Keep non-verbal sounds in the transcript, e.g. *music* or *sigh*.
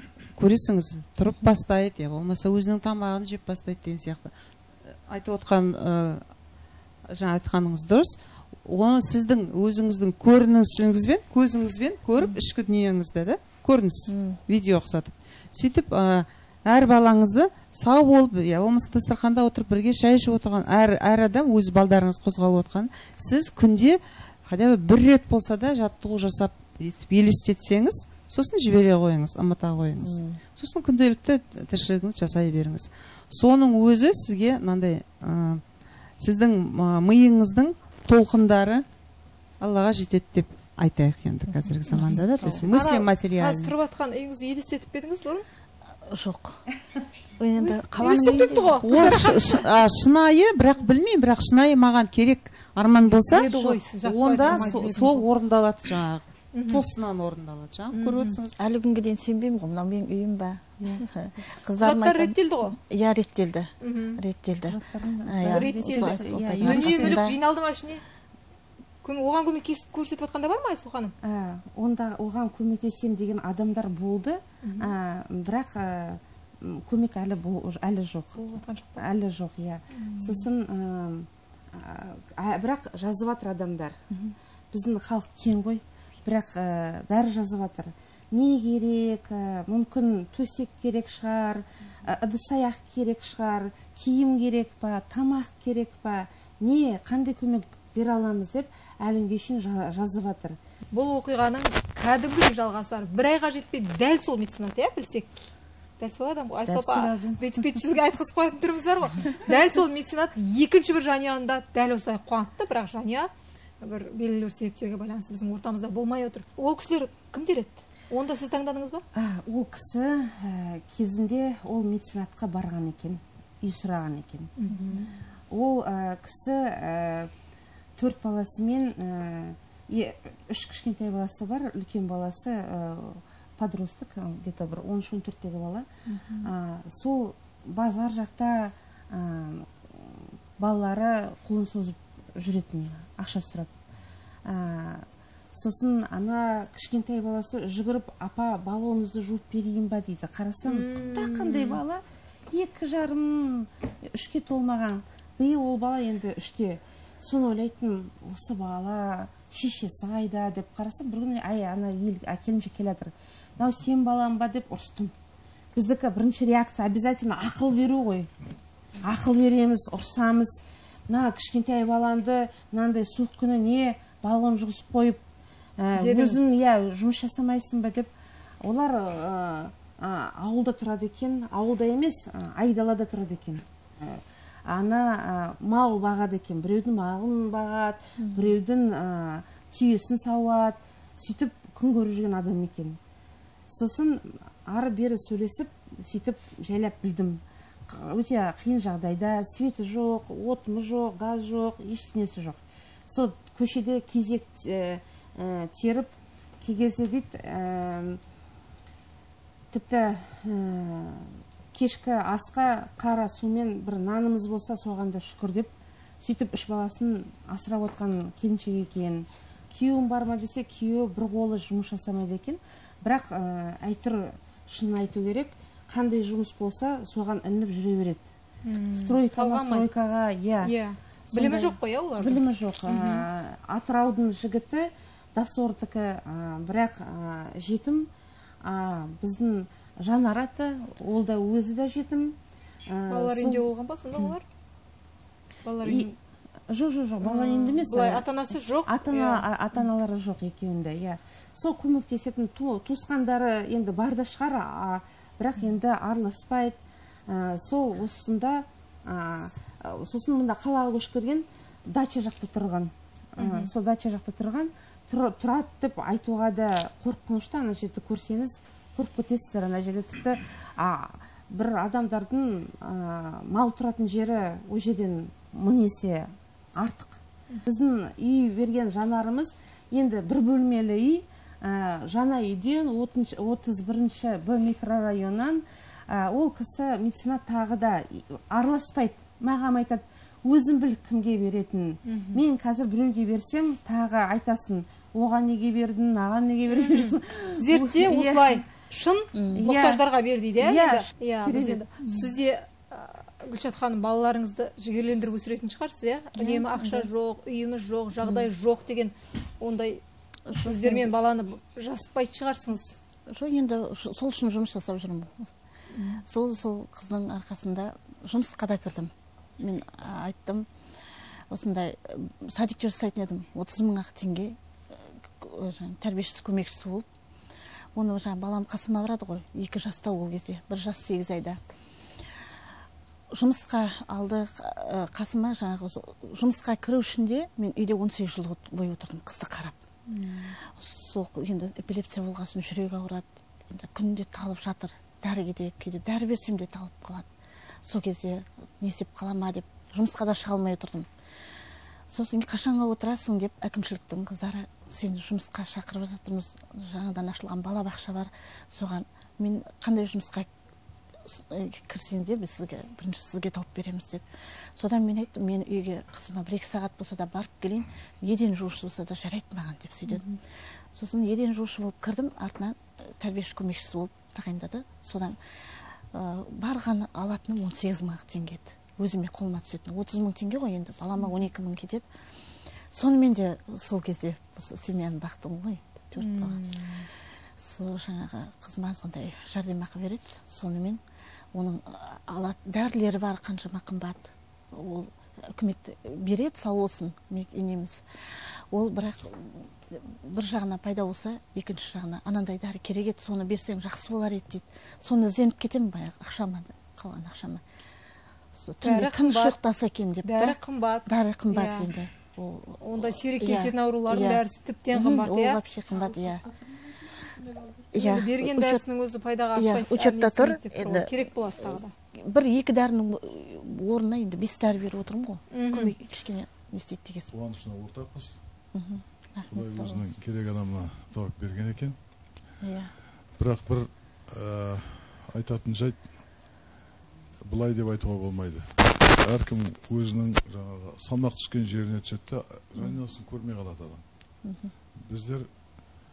көресіңіз тұрып бастайды я болмаса өзінің тамағын жеп бастайды деген сияқты. Айтып отқан ә, жаңа айтқаныңыз дұрыс. Оны сіздің өзіңіздің көрінісіңізбен көзіңізбен көріп ішкі дүниеңізді да көрініс видео ұқсатып. Сөйтіп ә, әр балаңызды сау болып я болмаса дастарханда отырып бірге шай ішіп отырған әр, әр адам өз балдарыңыз қозғалып отқан. Сіз күнде хотя бы бір рет болса да жаттығу жасап елестетсеңіз сосын жібере қойыңыз ұмыта қойыңыз. Сосын күнделікті тіршілігіңізді жасай беріңіз. Соның өзі сізге мынандай ә, сіздің миыңыздың толқындары аллаға жетеді деп айтайық енді қазіргі *laughs* заманда да. То есть мысли материальный қазір тұрып жатқан үйіңізді елестетіп пе едіңіз бұрын? Жоқ. Енді ол шынайы бірақ білмеймін бірақ шынайы маған керек арман болса онда сол орындалады жаңағы. Тосыннан орындалады жаңағы көріп отырсыңыз әлі күнге дейін сенбеймін ғой мынау менің үйім ба? *laughs* Құжаттар реттелді ғой? Иә реттелді. Реттелді. Реттелді. дүние мүлік жиналды ма ішіне? Оған көмек көрсетіп жатқандар бар ма айсұлу ханым? Онда оған көмектесемін деген адамдар болды. Бірақ көмек әлі әлі жоқ. Әлі жоқ иә. Сосын бірақ жазып жатыр адамдар. Біздің халық кең ғой. Бірақ бәрі жазып жатыр. Не керек мүмкін төсек керек шығар ыдыс аяқ керек шығар киім керек па тамақ керек па? Не қандай көмек бере аламыз деп әлі күнге шейін жазып жатыр бұл оқиғаның кәдімгідей жалғасы бар. Бір айға жетпей дәл сол медицинат иә білсек дәл сол адам ғой. Айсұлу апа бүйтіп бүйтіп сізге айтқызып қоятын түріміз бар ғой. Дәл сол медицинат екінші бір жанұяны да дәл осылай қуантты. Бірақ жанұя бір белгілі бір себептерге байланысты біздің ортамызда болмай отыр. Ол кісілер кімдер еді? Оны да сіз таңдадыңыз ба? Ол кісі кезінде ол медицинатқа барған екен үй сұраған екен. Ол кісі төрт баласымен үш кішкентай баласы бар үлкен баласы подросток где то бір он үш он төрттегі бала сол базар жақта балалары қолын созып жүретін ақша сұрап. Сосын ана кішкентай баласы жүгіріп апа баллоныңызды жуып берейін ба? дейді. Қарасам құтта қандай бала? Екі жарым үшке толмаған. Биыл ол бала енді үште. Соны ойлайтынмын осы бала шешесі қайда деп қарасам бір күні әй ана келіншек келе жатыр. Мынау сен балаң ба? деп ұрыстым. Біздікі бірінші реакция обязательно ақыл беру ғой. Ақыл береміз ұрсамыз. Мына кішкентай балаңды мынандай суық күні не балғын жұғысып қойып өзің иә жұмыс жасамайсың ба? деп. Олар ауылда тұрады екен. Ауылда емес айдалада тұрады екен. Ана мал бағады екен. Біреудің малын бағады біреудің түйесін сауады. Сөйтіп күн көріп жүрген адам екен. Сосын ары бері сөйлесіп сөйтіп жайлап білдім. Өте қиын жағдайда светі жоқ отыны жоқ газ жоқ ештеңесі жоқ. Сол көшеде кезек теріп кей кезде дейді тіпті кешкі асқа қара сумен бір нанымыз болса соған да шүкір деп сөйтіп үш баласын асырап отқан келіншек екен. Күйеуің бар ма десе күйеуі бір қолы жұмыс жасамайды екен. Бірақ әйтір шынын айту керек қандай жұмыс болса соған ілініп жүре береді. Стройка стройкаға иә. Иә. Білімі жоқ қой иә олардың? Білімі жоқ атыраудың жігіті досордікі бірақ жетім біздің жанар аты ол да өзі да жетім. А, балалар үйінде болған ба сонда олар? Балалар үйінде жоқ жоқ жоқ бала үйінде емес былай а, ата анасы жоқ? ата ана иә. ата аналары жоқ екеуінде иә. Сол көмектесетін ту- туысқандары енді бар да шығар бірақ енді араласпайды. Ә, сол осында сосын мында қалаға көшіп келген дача жақта тұрған. Ә, сол дача жақта тұрған тұр- тұрады деп айтуға да қорқынышты ана жерді көрсеңіз. Қорқып кетесіздер ана жерде тіпті а, бір адамдардың мал тұратын жері ол жерден мың есе артық. Біздің үй берген жанарымыз енді бір бөлмелі үй ә, жаңа үйден отыз- отыз бірінші б микрорайоннан ә, ол кісі меценат тағы да араласпайды. Маған айтады өзің біл кімге беретінін мен қазір біреуге берсем тағы айтасың оған неге бердің маған неге берген жоқсың *laughs* зертте Иә. осылай. Шын Иә. мұқтаждарға бер дейді иә Иә, иә сізде гүлшат ханым балаларыңызды жігерлендіріп өсіретін шығарсыз иә? Үнемі ақша жоқ үйіміз жоқ жағдай жоқ деген ондай сөздермен баланы жасытпайтын шығарсыңыз. Жоқ енді сол үшін жұмыс жасап жүрмін. Сол сол қыздың арқасында жұмысқа да кірдім. Мен айттым осындай садикте жасайтын едім. отыз мың ақ теңге тәрбиешісі көмекшісі болып. Оны жаңағы балам қасыма барады ғой. Екі жаста ол кезде. Бір жас сегіз айда. Жұмысқа алды қасыма жаңағы жұмысқа кіру үшін де мен үйде он сегіз жыл от- бойы отырдым қызды қарап. Сол енді эпилепсия болған соң жүрегі ауырады. Енді күнде талып жатыр. Дәріге де кейде дәрі берсем де талып қалады. Сол кезде не істеп қала ма деп. Жұмысқа да шыға алмай отырдым. Сосын қашанға отырасың деп әкімшіліктің қыздары сені жұмысқа шақырып жатырмыз жаңадан ашылған балабақша бар соған мен қандай жұмысқа э, кірсеңіз де біз сізге бірінші сізге тауып береміз деді содан мен айттым мен үйге қызыма бір екі сағат болса да барып келейін еден жуушы болса да жарайды маған деп сөйдедім сосын еден жуушы болып кірдім артынан э, тәрбиеші көмекшісі болып тағайындады. Содан ә, барған алатыным он сегіз мың теңге еді. Өзіме қолыма түсетін отыз мың теңге ғой енді балама он екі мың кетеді. Сонымен де сол кезде семьяны бақтым ғой төрт бала сол жаңағы қызыма сондай жәрдемақы береді сонымен оның алат дәрілері бар қаншама қымбат ол үкімет береді сау болсын неміз ол бірақ бір жағына пайда болса екінші жағына анандай дәрі керек еді соны берсең жақсы болар еді дейді. Соны ізденіп кетемін баяғы ақшама қалған ақшама. Ұйықтаса екен деп дәрі қымбат. Дәрі қымбат Иә. енді. Ол онда сирек Иә, кездесетін аурулардың иә. дәрісі тіптен қымбат ол иә. вообще қымбат иә. Енді берген дәрісінің өзі пайдаға иә, аспайды учетта әр тұр, енді- керек болады тағы да. бір екі дәрінің орнына енді бес дәрі беріп отырмын ғой. Көмек кішкене не істейді деген қуанышына ортақпыз. Құдай өзінің керек адамына тауып берген екен. Иә. Бірақ бір ә, айтатын жайт былай деп айтуға болмайды. Әркім өзінің жаңағы салмақ түскен жеріне түседі да айналасын көрмей қалады адам. Біздер